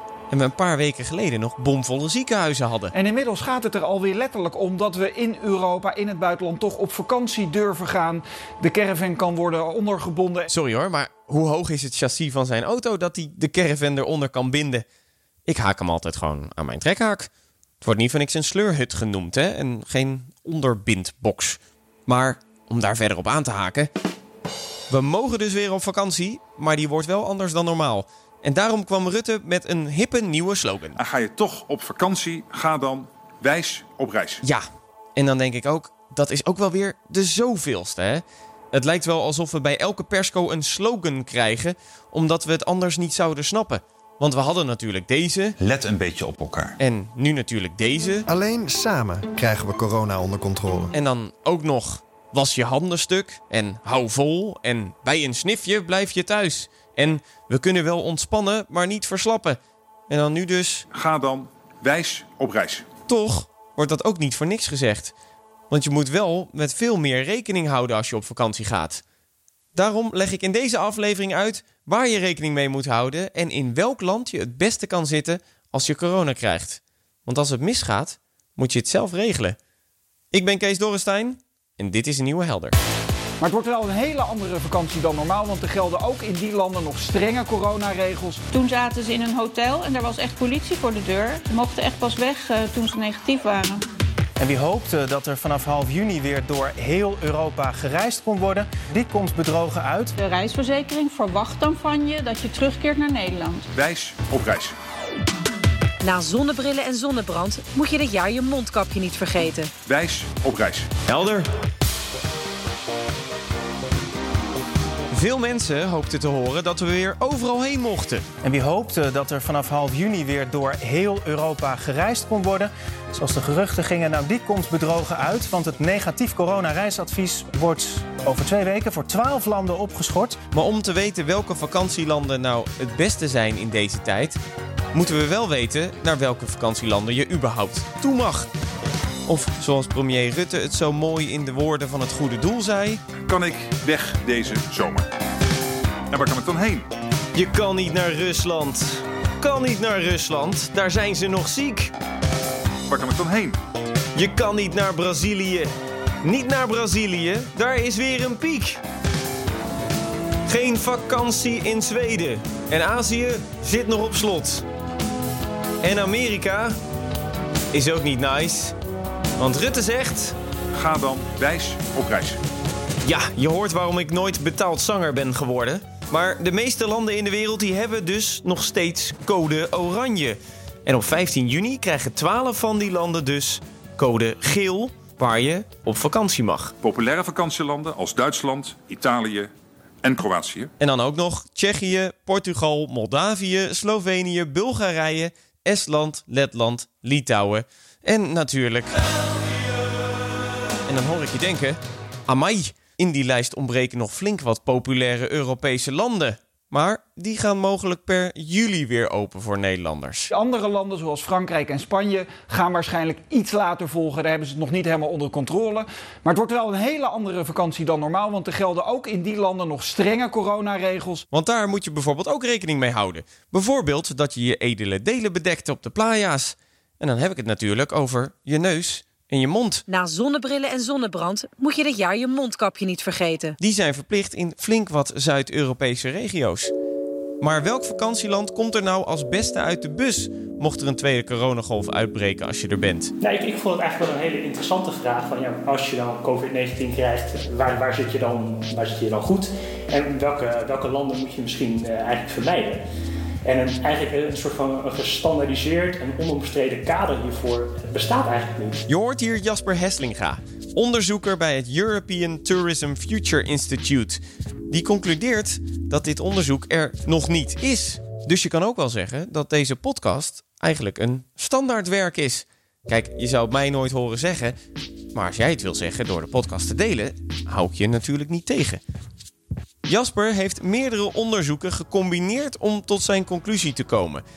en we een paar weken geleden nog bomvolle ziekenhuizen hadden. En inmiddels gaat het er alweer letterlijk om dat we in Europa, in het buitenland, toch op vakantie durven gaan. De caravan kan worden ondergebonden. Sorry hoor, maar hoe hoog is het chassis van zijn auto dat hij de caravan eronder kan binden? Ik haak hem altijd gewoon aan mijn trekhaak. Het wordt niet van niks een sleurhut genoemd, hè? En geen onderbindbox. Maar om daar verder op aan te haken. We mogen dus weer op vakantie, maar die wordt wel anders dan normaal. En daarom kwam Rutte met een hippe nieuwe slogan. En ga je toch op vakantie, ga dan wijs op reis. Ja, en dan denk ik ook, dat is ook wel weer de zoveelste, hè? Het lijkt wel alsof we bij elke persco een slogan krijgen, omdat we het anders niet zouden snappen. Want we hadden natuurlijk deze. Let een beetje op elkaar. En nu natuurlijk deze. Alleen samen krijgen we corona onder controle. En dan ook nog was je handen stuk en hou vol en bij een snifje blijf je thuis. En we kunnen wel ontspannen, maar niet verslappen. En dan nu dus... Ga dan wijs op reis. Toch wordt dat ook niet voor niks gezegd. Want je moet wel met veel meer rekening houden als je op vakantie gaat. Daarom leg ik in deze aflevering uit waar je rekening mee moet houden en in welk land je het beste kan zitten als je corona krijgt. Want als het misgaat, moet je het zelf regelen. Ik ben Kees Dorrestein en dit is een nieuwe Helder. Maar het wordt wel een hele andere vakantie dan normaal, want er gelden ook in die landen nog strenge coronaregels. Toen zaten ze in een hotel en er was echt politie voor de deur. Ze mochten echt pas weg uh, toen ze negatief waren. En wie hoopte dat er vanaf half juni weer door heel Europa gereisd kon worden, die komt bedrogen uit. De reisverzekering verwacht dan van je dat je terugkeert naar Nederland. Wijs op reis. Na zonnebrillen en zonnebrand moet je dit jaar je mondkapje niet vergeten. Wijs op reis. Helder. Veel mensen hoopten te horen dat we weer overal heen mochten. En wie hoopte dat er vanaf half juni weer door heel Europa gereisd kon worden, zoals de geruchten gingen, nou die komt bedrogen uit. Want het negatief coronareisadvies wordt over twee weken voor twaalf landen opgeschort. Maar om te weten welke vakantielanden nou het beste zijn in deze tijd, moeten we wel weten naar welke vakantielanden je überhaupt toe mag. Zoals premier Rutte het zo mooi in de woorden van het goede doel zei: Kan ik weg deze zomer? En waar kan ik dan heen? Je kan niet naar Rusland. Kan niet naar Rusland, daar zijn ze nog ziek. Waar kan ik dan heen? Je kan niet naar Brazilië. Niet naar Brazilië, daar is weer een piek. Geen vakantie in Zweden. En Azië zit nog op slot. En Amerika is ook niet nice. Want Rutte zegt... Ga dan wijs op reis. Ja, je hoort waarom ik nooit betaald zanger ben geworden. Maar de meeste landen in de wereld die hebben dus nog steeds code oranje. En op 15 juni krijgen 12 van die landen dus code geel... waar je op vakantie mag. Populaire vakantielanden als Duitsland, Italië en Kroatië. En dan ook nog Tsjechië, Portugal, Moldavië, Slovenië, Bulgarije... Estland, Letland, Litouwen en natuurlijk... En dan hoor ik je denken... Amai, in die lijst ontbreken nog flink wat populaire Europese landen. Maar die gaan mogelijk per juli weer open voor Nederlanders. Andere landen zoals Frankrijk en Spanje gaan waarschijnlijk iets later volgen. Daar hebben ze het nog niet helemaal onder controle. Maar het wordt wel een hele andere vakantie dan normaal. Want er gelden ook in die landen nog strenge coronaregels. Want daar moet je bijvoorbeeld ook rekening mee houden. Bijvoorbeeld dat je je edele delen bedekt op de playa's. En dan heb ik het natuurlijk over je neus en je mond. Na zonnebrillen en zonnebrand moet je dit jaar je mondkapje niet vergeten. Die zijn verplicht in flink wat Zuid-Europese regio's. Maar welk vakantieland komt er nou als beste uit de bus... mocht er een tweede coronagolf uitbreken als je er bent? Nou, ik, ik vond het eigenlijk wel een hele interessante vraag. Van, ja, als je dan COVID-19 krijgt, waar, waar, zit je dan, waar zit je dan goed? En welke, welke landen moet je misschien uh, eigenlijk vermijden? En een, eigenlijk een soort van een gestandaardiseerd en onomstreden kader hiervoor bestaat eigenlijk niet. Je hoort hier Jasper Heslinga, onderzoeker bij het European Tourism Future Institute. Die concludeert dat dit onderzoek er nog niet is. Dus je kan ook wel zeggen dat deze podcast eigenlijk een standaardwerk is. Kijk, je zou mij nooit horen zeggen, maar als jij het wil zeggen door de podcast te delen, hou ik je natuurlijk niet tegen. Jasper heeft meerdere onderzoeken gecombineerd om tot zijn conclusie te komen.